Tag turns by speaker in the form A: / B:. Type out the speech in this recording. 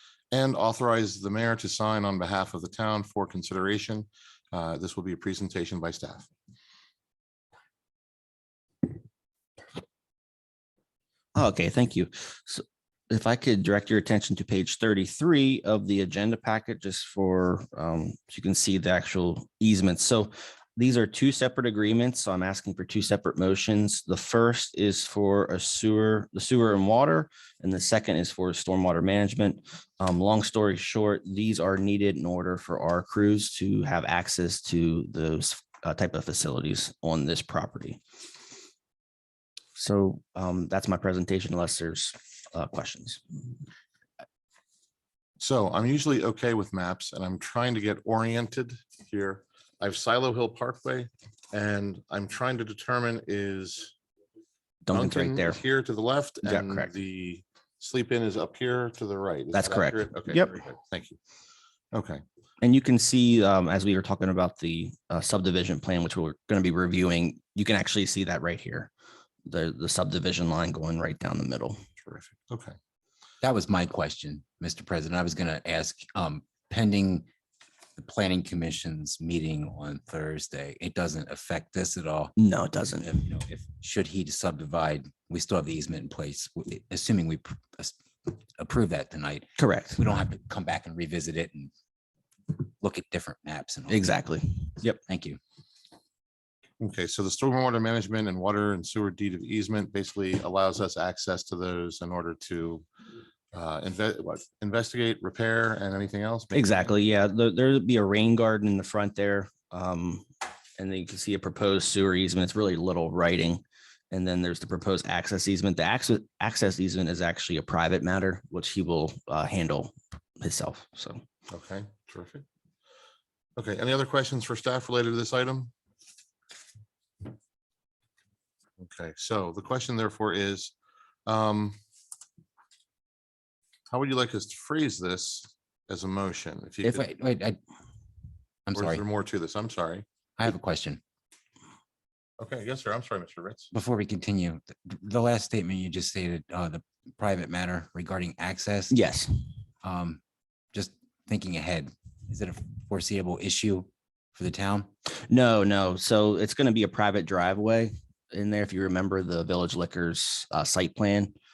A: and authorize the mayor to sign on behalf of the town for consideration. Uh, This will be a presentation by staff.
B: Oh, Okay, thank you. So if I could direct your attention to page thirty-three of the agenda packet, just for, um, so you can see the actual easements. So these are two separate agreements, so I'm asking for two separate motions. The first is for a sewer, the sewer and water, and the second is for stormwater management. Um, long story short, these are needed in order for our crews to have access to those uh, type of facilities on this property. So um, that's my presentation unless there's uh, questions.
A: So I'm usually okay with maps and I'm trying to get oriented here. I have Silo Hill Parkway and I'm trying to determine is
B: Duncan's right
A: Dunkin'
B: there.
A: is Here to the left
B: Yeah,
A: and
B: correct.
A: the sleep in is up here to the right. Is
B: That's
A: that
B: correct.
A: accurate? Okay,
B: Yep.
A: very good. Thank you. Okay,
B: And you can see, um, as we were talking about the uh, subdivision plan, which we're going to be reviewing, you can actually see that right here. The, the subdivision line going right down the middle.
A: terrific. Okay,
C: That was my question, Mr. President. I was going to ask, um, pending the planning commission's meeting on Thursday, it doesn't affect this at all.
B: No, it doesn't.
C: If, you know, if, should he subdivide, we still have the easement in place, w- assuming we pr- as- approve that tonight.
B: Correct.
C: We don't have to come back and revisit it and look at different maps and. all.
B: Exactly. Yep.
C: Thank you.
A: okay. So the stormwater management and water and sewer deed of easement basically allows us access to those in order to uh, inve- what, investigate, repair and anything else. Maybe-
B: Exactly. Yeah. There, there'd be a rain garden in the front there. Um, and then you can see a proposed sewer easement. It's really little writing. And then there's the proposed access easement. The access, access easement is actually a private matter, which he will, uh, handle himself. So.
A: Okay, terrific. Okay, any other questions for staff related to this item? Okay, so the question therefore is, um, how would you like us to phrase this as a motion? If you,
C: If,
A: could-
C: wait, wait, I, I'm
A: or is
C: sorry,
A: there more to this? I'm sorry.
C: I have a question.
A: Okay, yes, sir. I'm sorry, Mr. Ritz.
C: Before we continue, th- the last statement you just stated, uh, the private matter regarding access.
B: Yes.
C: um, just thinking ahead, is it a foreseeable issue for the town?
B: No, no. So it's going to be a private driveway in there. If you remember the Village Liquors uh, site plan,